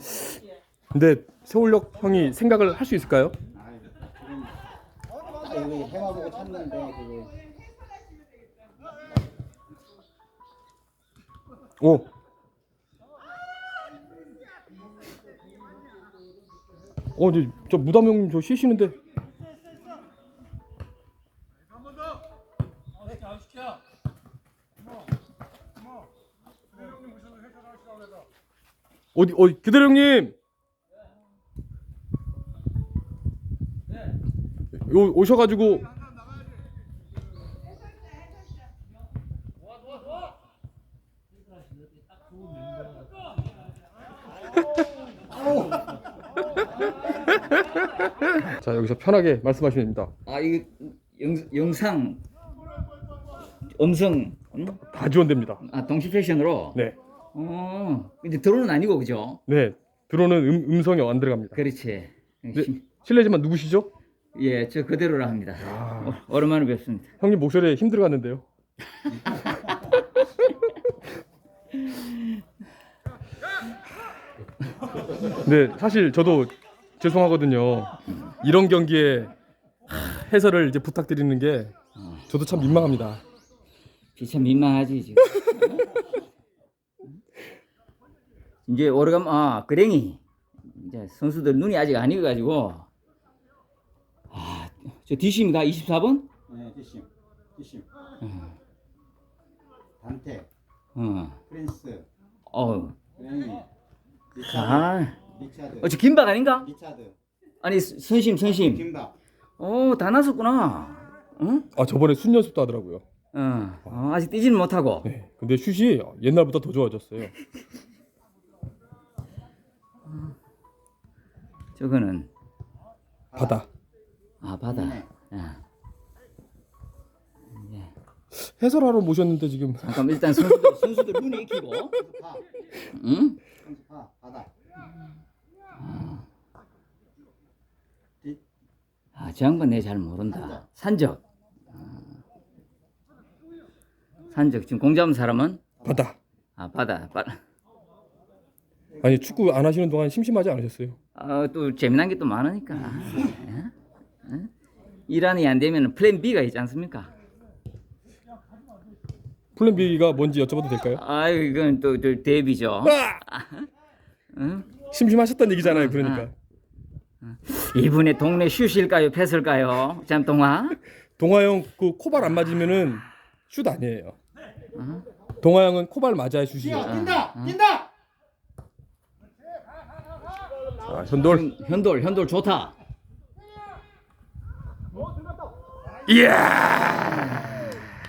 근데 세월력 형이 생각을 할 수 있을까요? 여기 해마 보고 찾는데 그게 오. 어, 저, 저 무담 형님 저 쉬시는데. 어디 어디 기다려 형님. 요 오셔가지고 자 여기서 편하게 말씀하시면 됩니다. 아 이거 영, 영상 음성 음? 다 지원됩니다. 아 동시 패션으로 네, 어 근데 드론은 아니고 그죠 네 들어오는 음, 음성이 안 들어갑니다. 그렇지 네, 실례지만 누구시죠? 예 저 그대로라 합니다 아. 어, 오랜만에 뵙습니다 형님 목소리에 힘들어갔는데요. 네, 사실 저도 죄송하거든요. 이런 경기에 해설을 이제 부탁드리는 게 저도 참 민망합니다. 참 민망하지 지금 이제 오래간 아 그랭이 이제 선수들 눈이 아직 안 익어가지고 아 저 디심가 24번 네 디심 디심 어, 단테 어, 프린스 어, 그레니 리차드 아, 리차드 어, 저 김박 아닌가? 리차드 아니 스- 선심 선심. 김박 어, 다 나섰구나. 응? 아 저번에 순 연습도 하더라고요. 어, 어, 아직 뛰지는 못하고. 네, 근데 슛이 옛날보다 더 좋아졌어요. 저거는 바다. 아 바다. 네. 아, 해설하러 모셨는데 지금 잠깐 일단 선수들 선수들 눈이 익히고. 파 응? 파 바다 아, 저 양반 내 잘 모른다. 산적. 어. 산적 지금 공잡은 사람은 바다. 아 바다. 바다. 아니 축구 안 하시는 동안 심심하지 않으셨어요? 아, 또 재미난 게 또 많으니까. 이란이 안 되면 플랜 B가 있지 않습니까? 플랜 B가 뭔지 여쭤봐도 될까요? 아, 이건 또, 또 데뷔죠. 응? 심심하셨다는 얘기잖아요. 그러니까 이분의 동네 슛일까요, 패스일까요? 잠동아? 동아 형그 코발 안 맞으면은 슛 아니에요. 동아 형은 코발 맞아야 슛이에요. 뛴다 뛴다 자, 현돌. 현돌, 현돌 좋다.